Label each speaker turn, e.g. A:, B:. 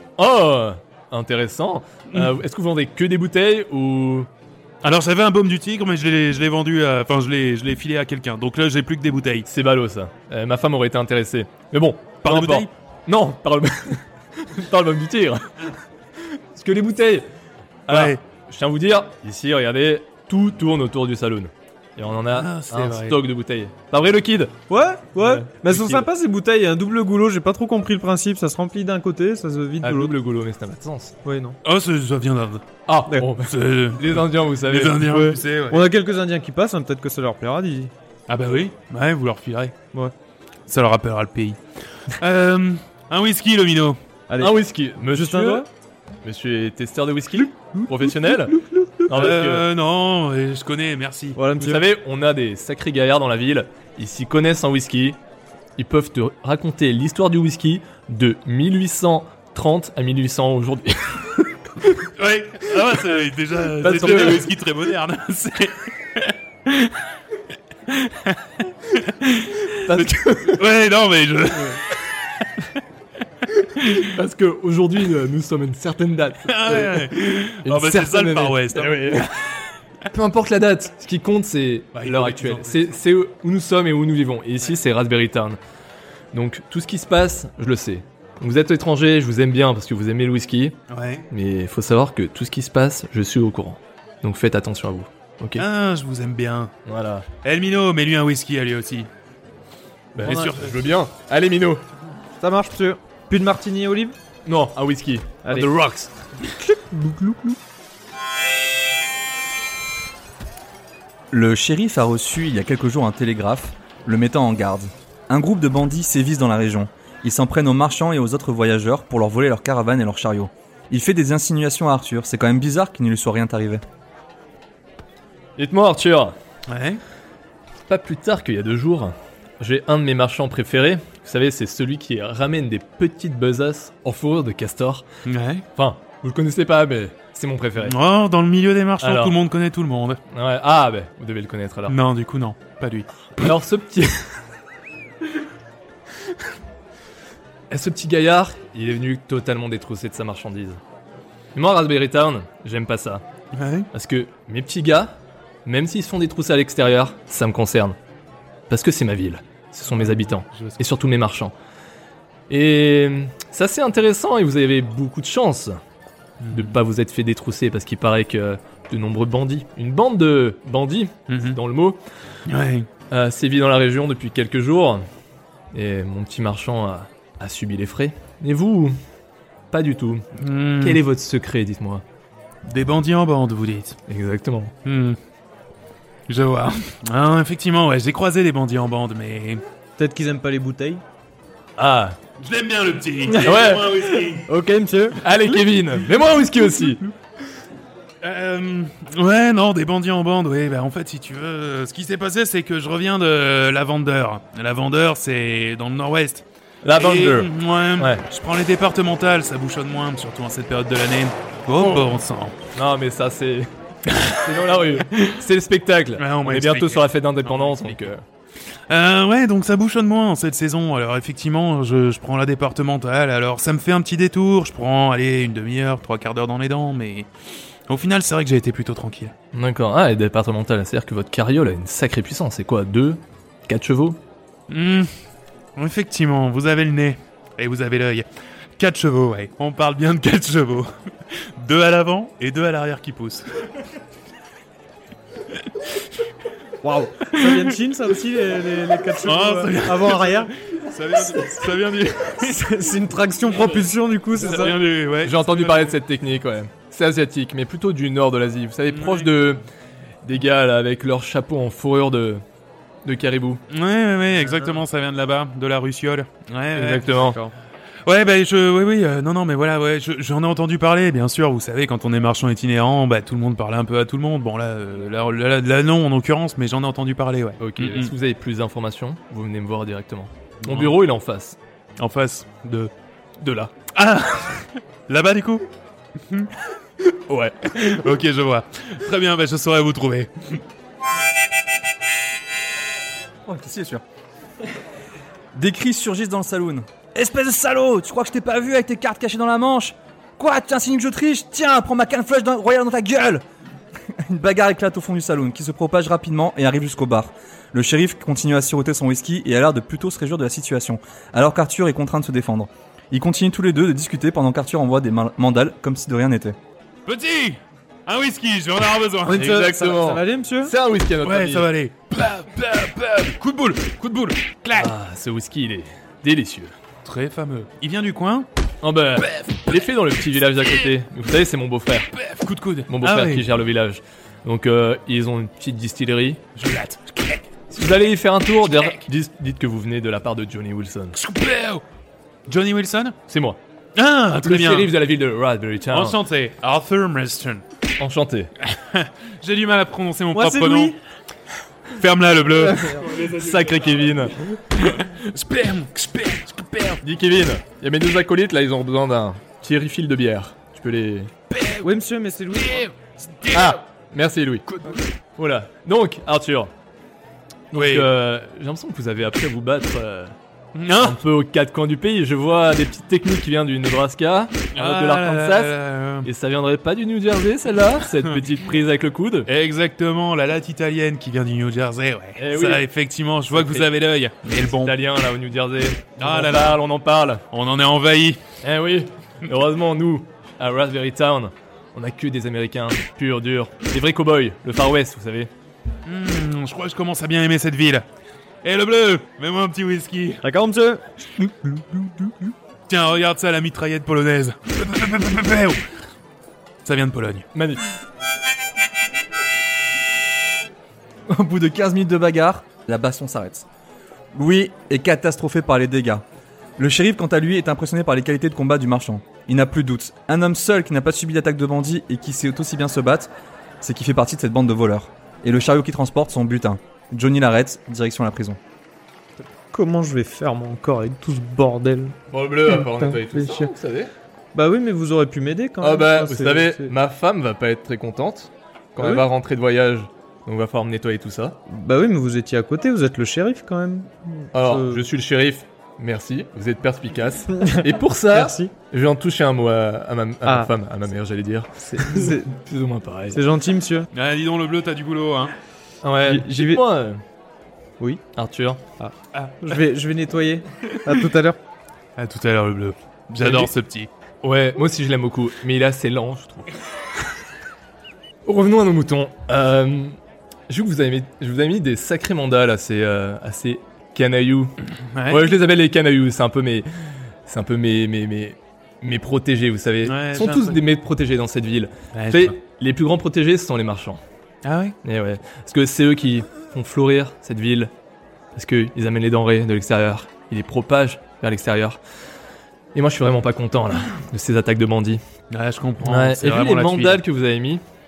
A: Oh Intéressant.
B: Mm.
A: Euh, Est-ce que vous vendez que des bouteilles ou...
B: Alors j'avais un baume du tigre, mais je l'ai, je l'ai vendu, à- enfin je l'ai, je l'ai filé à quelqu'un. Donc là j'ai plus que des bouteilles.
A: C'est ballot ça. Euh, ma femme aurait été intéressée. Mais bon,
B: Par
A: peu
B: des
A: importe.
B: bouteilles
A: Non, par le... par le même du tir. Parce que les bouteilles... Alors,
B: Ouais.
A: je tiens à vous dire, ici, regardez, tout tourne autour du saloon. Et on en a
B: Ah, c'est
A: un
B: vrai.
A: stock de bouteilles. Pas vrai le kid
C: Ouais, ouais.
A: Ouais,
C: Mais elles sont
A: utile.
C: sympas ces bouteilles, un double goulot, j'ai pas trop compris le principe, ça se remplit d'un côté, ça se vide
A: Ah,
C: de
A: le
C: l'autre.
A: double goulot, mais ça n'a pas de sens.
C: Ouais, non.
B: Oh, ça, ça vient d'Inde.
A: Ah,
C: Ouais.
A: bon,
B: C'est- Les
A: les Indiens, vous savez.
B: Indiens,
C: Ouais.
B: tu sais, ouais.
C: On a quelques indiens qui passent, hein, peut-être que ça leur plaira, dis.
B: Ah bah oui, ouais, vous leur filerez.
C: Ouais.
B: Ça leur rappellera le pays. euh, un whisky, le minot.
A: Un whisky. Monsieur,
C: Juste un doigt
A: monsieur est testeur de whisky Professionnel Non, parce que-
B: Euh, non, euh, je connais, merci.
C: Voilà,
A: Vous
C: monsieur.
A: savez, on a des sacrés gaillards dans la ville. Ils s'y connaissent en whisky. Ils peuvent te raconter l'histoire du whisky de 1830 à 1800 aujourd'hui.
B: Ouais, ça va, c'est déjà,
A: Pas
B: c'est
A: sur
B: déjà
A: le-
B: un whisky très moderne. C'est-
A: Parce que,
B: Ouais, non, mais je.
A: parce que aujourd'hui, euh, nous sommes à une certaine date.
B: Ah ouais, ouais.
A: Une
B: Non, bah, c'est ça
A: certaine
B: le Far
A: année.
B: West. hein.
A: Peu importe la date, ce qui compte, c'est
B: Bah, il
A: l'heure
B: faut
A: actuelle.
B: les
A: C'est
B: présenter.
A: c'est où où nous sommes et où nous vivons. Et ici, c'est Raspberry Town. Donc, tout ce qui se passe, je le sais. Vous êtes étranger, je vous aime bien parce que vous aimez le whisky.
B: Ouais.
A: Mais il faut savoir que tout ce qui se passe, je suis au courant. Donc faites attention à vous. Ok
B: Ah, je vous aime bien.
A: Voilà.
B: Eh, le minot, mets-lui un whisky à lui aussi.
A: Bah,
B: Bien sûr.
A: Je veux bien. Allez, Mino.
C: Ça marche, monsieur. Plus de martini olive
A: Non, un Ah, whisky.
C: Allez.
A: The Rocks.
D: Le shérif a reçu il y a quelques jours un télégraphe le mettant en garde. Un groupe de bandits sévissent dans la région. Ils s'en prennent aux marchands et aux autres voyageurs pour leur voler leurs caravanes et leurs chariots. Il fait des insinuations à Arthur, c'est quand même bizarre qu'il ne lui soit rien arrivé.
A: Dites-moi, Arthur.
B: Ouais.
A: Pas plus tard qu'il y a deux jours, j'ai un de mes marchands préférés. Vous savez, c'est celui qui ramène des petites besaces en fourrure de castor.
B: Ouais.
A: Enfin, vous le connaissez pas, mais c'est mon préféré.
B: Oh, dans le milieu des marchands,
A: Alors.
B: tout le monde connaît tout le monde.
A: Ouais. Ah, bah, vous devez le connaître alors.
B: Non, du coup, non. Pas lui.
A: Alors ce petit... Et Eh, ce petit gaillard, il est venu totalement détroussé de sa marchandise. Et moi, Raspberry Town, j'aime pas ça.
B: Ouais.
A: Parce que mes petits gars, même s'ils se font détrousser à l'extérieur, ça me concerne. Parce que c'est ma ville. Ce sont mes habitants.
B: Je vois ce
A: Et surtout mes marchands. Et ça c'est intéressant et vous avez beaucoup de chance de pas vous être fait détrousser parce qu'il paraît que de nombreux bandits, une bande de bandits
B: Mhm.
A: dans le mot,
B: Ouais.
A: euh, sévit dans la région depuis quelques jours. Et mon petit marchand a, a subi les frais. Et vous Pas du tout.
B: Hmm.
A: Quel est votre secret, dites-moi
B: Des bandits en bande, vous dites.
A: Exactement.
B: Hmm. Je vois. Ah, effectivement, ouais, j'ai croisé des bandits en bande, mais.
C: Peut-être qu'ils aiment pas les bouteilles.
A: Ah
B: Je l'aime bien, le petit.
A: Ouais
C: Ok, monsieur.
A: Allez, Kevin Mets-moi un whisky aussi
B: Euh, ouais, non, des bandits en bande, oui. Bah, en fait, si tu veux, euh, ce qui s'est passé, c'est que je reviens de la Vendeur. La Vendeur, c'est dans le nord-ouest.
A: La bande
B: Et,
A: bleue.
B: ouais,
A: Ouais.
B: Je prends les départementales, ça bouchonne moins, surtout en cette période de l'année. Oh, bon sang.
A: Non, mais ça, c'est. c'est dans la rue. C'est le spectacle.
B: Ouais, Ah, on
A: on
B: m'a
A: est
B: expliqué.
A: bientôt sur la fête d'indépendance,
B: On m'a
A: donc. euh,
B: Euh, ouais, donc ça bouchonne moins en cette saison. Alors effectivement, je, je prends la départementale. Alors ça me fait un petit détour. Je prends, allez, une demi-heure, trois quarts d'heure dans les dents, mais Au final, c'est vrai que j'ai été plutôt tranquille.
A: D'accord. Ah, et départemental, c'est-à-dire que votre carriole a une sacrée puissance. C'est quoi 2 4 chevaux
B: Hmm, Effectivement, vous avez le nez. Et vous avez l'œil. Quatre chevaux, ouais. On parle bien de quatre chevaux. Deux à l'avant et deux à l'arrière qui poussent.
C: Waouh. Ça vient de Chine, ça aussi, les, les, les quatre chevaux
B: Ah, ça
C: euh,
B: vient-
C: avant-arrière.
B: Ça vient, du- ça vient du...
C: C'est c'est une traction-propulsion, du coup, c'est
B: Ça
C: ça
B: vient du... Ouais.
A: J'ai entendu parler de cette technique, ouais. C'est asiatique, mais plutôt du nord de l'Asie. Vous savez, proche
B: Ouais.
A: de. des gars, là, avec leur chapeau en fourrure de. de caribou.
B: Ouais, ouais, ouais, exactement, ça vient de là-bas, de la Russiole. Ouais, ouais.
A: Exactement.
B: Ouais, bah, je, oui, oui, euh, non, non, mais voilà, ouais, je- j'en ai entendu parler, bien sûr, vous savez, quand on est marchand itinérant, bah, tout le monde parle un peu à tout le monde. Bon, là, euh, là, là, là, non, en l'occurrence, mais j'en ai entendu parler, ouais.
A: Ok,
B: Mhm.
A: si vous avez plus d'informations, vous venez me voir directement. Mon
B: Ouais.
A: bureau, il est en face.
B: En face de.
A: De là.
B: Ah Là-bas, du coup Ouais. ok, je vois. Très bien, bah, je saurai vous trouver.
D: Oh, ici, sûr. Des cris surgissent dans le saloon. Espèce de salaud Tu crois que je t'ai pas vu avec tes cartes cachées dans la manche Quoi Tu insinues que je triche Tiens, prends ma canne flush dans- royale dans ta gueule Une bagarre éclate au fond du saloon qui se propage rapidement et arrive jusqu'au bar. Le shérif continue à siroter son whisky et a l'air de plutôt se réjouir de la situation, alors qu'Arthur est contraint de se défendre. Ils continuent tous les deux de discuter pendant qu'Arthur envoie des ma- mandales comme si de rien n'était.
B: Petit Un whisky, je vais en avoir besoin.
A: Oui, ça- Exactement.
C: Ça va aller, monsieur
A: C'est un whisky à notre
B: Ouais,
A: ami.
B: ça va aller. Bam, bam, bam. Bah, Coup de boule, coup de boule, clac.
A: Ah, ce whisky, il est délicieux.
B: Très fameux. Il vient du coin
A: Oh bah, je l'ai fait dans le petit village d'à côté. Vous savez, c'est mon beau-frère.
B: Coup de coude.
A: Mon beau-frère
B: Ah oui.
A: qui gère le village. Donc, euh, ils ont une petite distillerie. Je latte. Si vous allez y faire un tour, dire- dis- dites que vous venez de la part de Johnny Wilson.
B: Johnny Wilson
A: C'est moi.
B: Ah,
A: le shérif de la ville de Raspberry Town.
B: Enchanté, Arthur Marston.
A: Enchanté.
B: J'ai du mal à prononcer mon
C: Moi,
B: propre
C: c'est
B: nom.
C: Louis.
B: Ferme-la, le bleu.
A: Sacré Kevin.
B: Sperm, sperm, sperm.
A: Dis Kevin, il y a mes deux acolytes là, ils ont besoin d'un petit refill de bière. Tu peux les...
C: Oui, monsieur, mais c'est Louis.
A: Ah Merci Louis. Voilà. Donc, Arthur,
B: Oui.
A: euh, j'ai l'impression que vous avez appris à vous battre euh, un
B: Hein
A: peu aux quatre coins du pays. Je vois des petites techniques qui viennent du Nebraska, un autre
B: Ah
A: de l'Arkansas. Et ça viendrait pas du New Jersey celle-là Cette petite prise avec le coude
B: Exactement, la latte italienne qui vient du New Jersey, ouais.
A: Eh
B: Ça,
A: oui.
B: effectivement, je vois que vous avez l'œil. Mais le bon,
A: Italien là au New Jersey.
B: Ah
A: on
B: là
A: en
B: là.
A: parle, on en parle.
B: on en est envahi.
A: Eh oui. Heureusement nous, à Raspberry Town, on a que des Américains, purs, durs, des vrais cowboys, le Far West, vous savez.
B: Hmm, je crois que je commence à bien aimer cette ville. Eh le bleu, mets-moi un petit whisky.
C: D'accord, monsieur
B: Tiens, regarde ça, la mitraillette polonaise. Ça vient de Pologne.
A: Magnifique.
D: Au bout de 15 minutes de bagarre, la baston s'arrête. Louis est catastrophé par les dégâts. Le shérif, quant à lui, est impressionné par les qualités de combat du marchand. Il n'a plus de doute. Un homme seul qui n'a pas subi d'attaque de bandits et qui sait aussi bien se battre, c'est qui fait partie de cette bande de voleurs. Et le chariot qui transporte son butin. Johnny l'arrête, direction la prison.
C: Comment je vais faire, moi, encore, avec tout ce bordel
A: Bon bleu,
C: à part nettoyer tout ça,
A: vous savez.
C: Bah oui, mais vous auriez pu m'aider, quand même.
A: Ah bah,
C: Ça,
A: vous
C: c'est-
A: savez,
C: c'est-
A: ma femme va pas être très contente quand bah.
C: Ah
A: elle
C: oui
A: va rentrer de voyage. Donc va falloir me nettoyer tout ça.
C: Bah oui, mais vous étiez à côté, vous êtes le shérif, quand même.
A: Alors,
C: Euh.
A: je suis le shérif. Merci, vous êtes perspicace. Et pour ça,
C: Merci.
A: je vais en toucher un mot à, à ma, à ma
C: Ah.
A: femme, à ma mère, j'allais dire.
C: C'est- C'est
A: Plus ou moins pareil.
C: c'est gentil, monsieur.
B: Ah, dis donc, le bleu, t'as du boulot, hein.
A: Ouais,
C: J'y- j'y vais-
A: Moi, euh,
C: Oui.
A: Arthur.
C: Je vais, je vais nettoyer. À tout à l'heure.
B: À tout à l'heure, le bleu. J'adore ce petit.
A: Ouais, moi aussi je l'aime beaucoup, mais il est assez lent, je trouve. Revenons à nos moutons. Euh, je vous avais mis, je vous avais mis des sacrés mandats à ces, euh, à ces canailloux.
B: Ouais.
A: Ouais, je les appelle les canailloux, c'est un peu mes. C'est un peu mes. mes, mes, mes protégés, vous savez.
B: Ouais,
A: Ils sont
B: j'ai
A: tous
B: un peu-
A: des mes protégés dans cette ville.
B: Ouais,
A: Vous
B: je
A: savez,
B: vois.
A: les plus grands protégés, ce sont les marchands.
B: Ah ouais
A: Et Eh ouais. Parce que c'est eux qui font fleurir cette ville. Parce qu'ils amènent les denrées de l'extérieur. Ils les propagent vers l'extérieur. Et moi, je suis vraiment pas content, là, de ces attaques de bandits.
B: Ouais, je comprends.
A: Ouais,
B: c'est
A: et vu
B: vraiment
A: les
B: la
A: mandales que vous avez mis,
B: tuile.